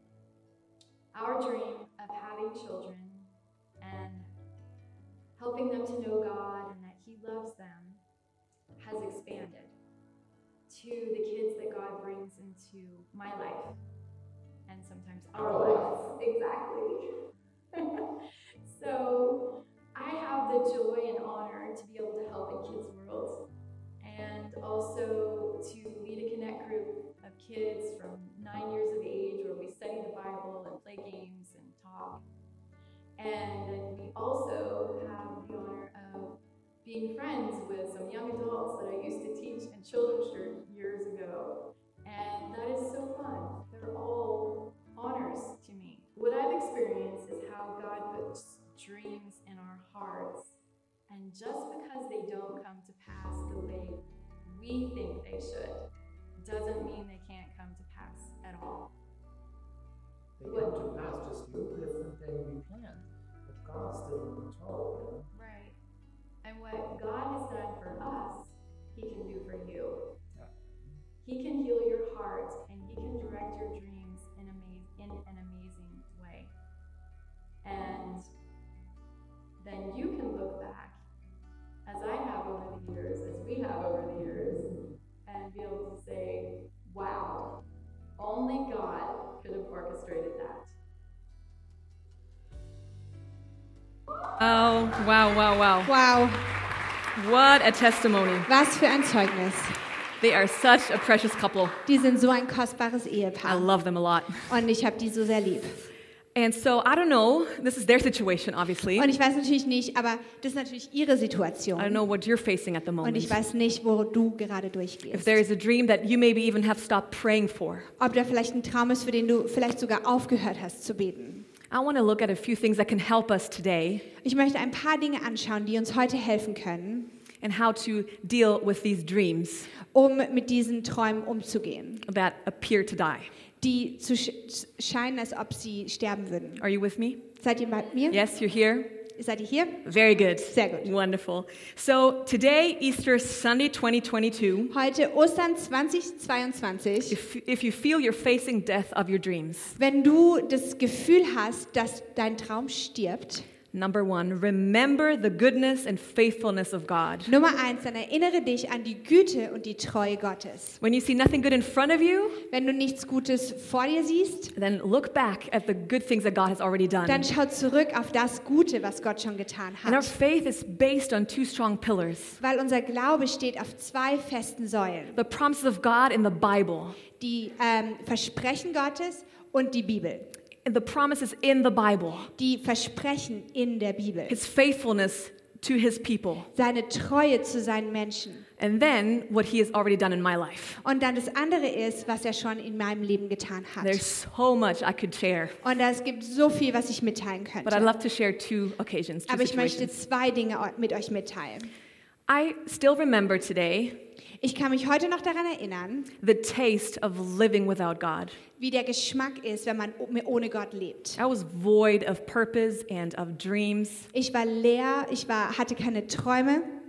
our dream of having children and helping them to know God and that He loves them has expanded to the kids that God brings into my life and sometimes our lives. Exactly. so I have the joy and honor to be able to help in kids' world and also to lead a connect group of kids from nine years of age where we study the Bible and play games and talk. And then we also have the honor of being friends with some young adults that I used to teach in children's church years ago. And that is so fun. They're all honors to me. Oh. What I've experienced is how God puts dreams in our hearts. And just because they don't come to pass the way we think they should, doesn't mean they can't come to pass at all. They come to pass just a little different than we planned, but God's still in control, you know? Right. And what God has done for us heart, and He can direct your dreams in, amaz- in an amazing way. And then you can look back, as I have over the years, as we have over the years, and be able to say, wow, only God could have orchestrated that. Oh, wow, wow, wow. Wow, What a testimony. was für ein Zeugnis. They are such a precious couple. Die sind so ein kostbares I Ehepaar love them a lot. und ich habe die so sehr lieb. And so I don't know, this is their situation, obviously. Und I ich weiß natürlich nicht, aber das ist natürlich ihre don't Situation. know what you're facing at the Und ich moment. weiß nicht, wo du gerade If durchgehst. there is a dream that you maybe even have stopped praying for, Ob da vielleicht ein Traum ist, für den du vielleicht sogar aufgehört hast zu beten. I want to look at a few things that can help us today Ich möchte ein paar Dinge anschauen, die uns heute helfen können, and how to deal with these dreams um mit diesen Träumen umzugehen, that appear to die. die zu sch scheinen, als ob sie sterben würden. Are you with me? Seid ihr bei mir? Yes, you're here? Seid ihr hier? Very good. Sehr gut. Wonderful. So today, Easter Sunday 2022, Heute Ostern 2022. if, if you feel you're facing death of your dreams, Wenn du das Gefühl hast, dass dein Traum stirbt, number one, remember the goodness and faithfulness of God. Nummer eins, dann erinnere dich an die Güte und die Treue Gottes. When you see nothing good in front of you, Wenn du nichts Gutes vor dir siehst, then look back at the good things that God has already done. dann schau zurück auf das Gute, was Gott schon getan And our hat. faith is based on two strong pillars Weil unser Glaube steht auf zwei festen Säulen. the promises of God in the Bible. Die ähm, Versprechen Gottes und die Bibel. And the promises in the Bible, Die Versprechen in der Bibel. His faithfulness to His people, Seine Treue zu seinen Menschen. and then what He has already done in my life. Und dann das andere ist, was er schon in meinem Leben getan hat. There's so much I could share, Und es gibt so viel, was ich mitteilen but I'd könnte. love to share two occasions. Two Aber ich möchte situations. zwei Dinge eu- mit euch mitteilen. I still remember today Ich kann mich heute noch daran erinnern, the taste of living without God. wie der Geschmack ist, wenn man o- ohne Gott lebt. I was void of purpose and of dreams, Ich war leer, ich war, hatte keine Träume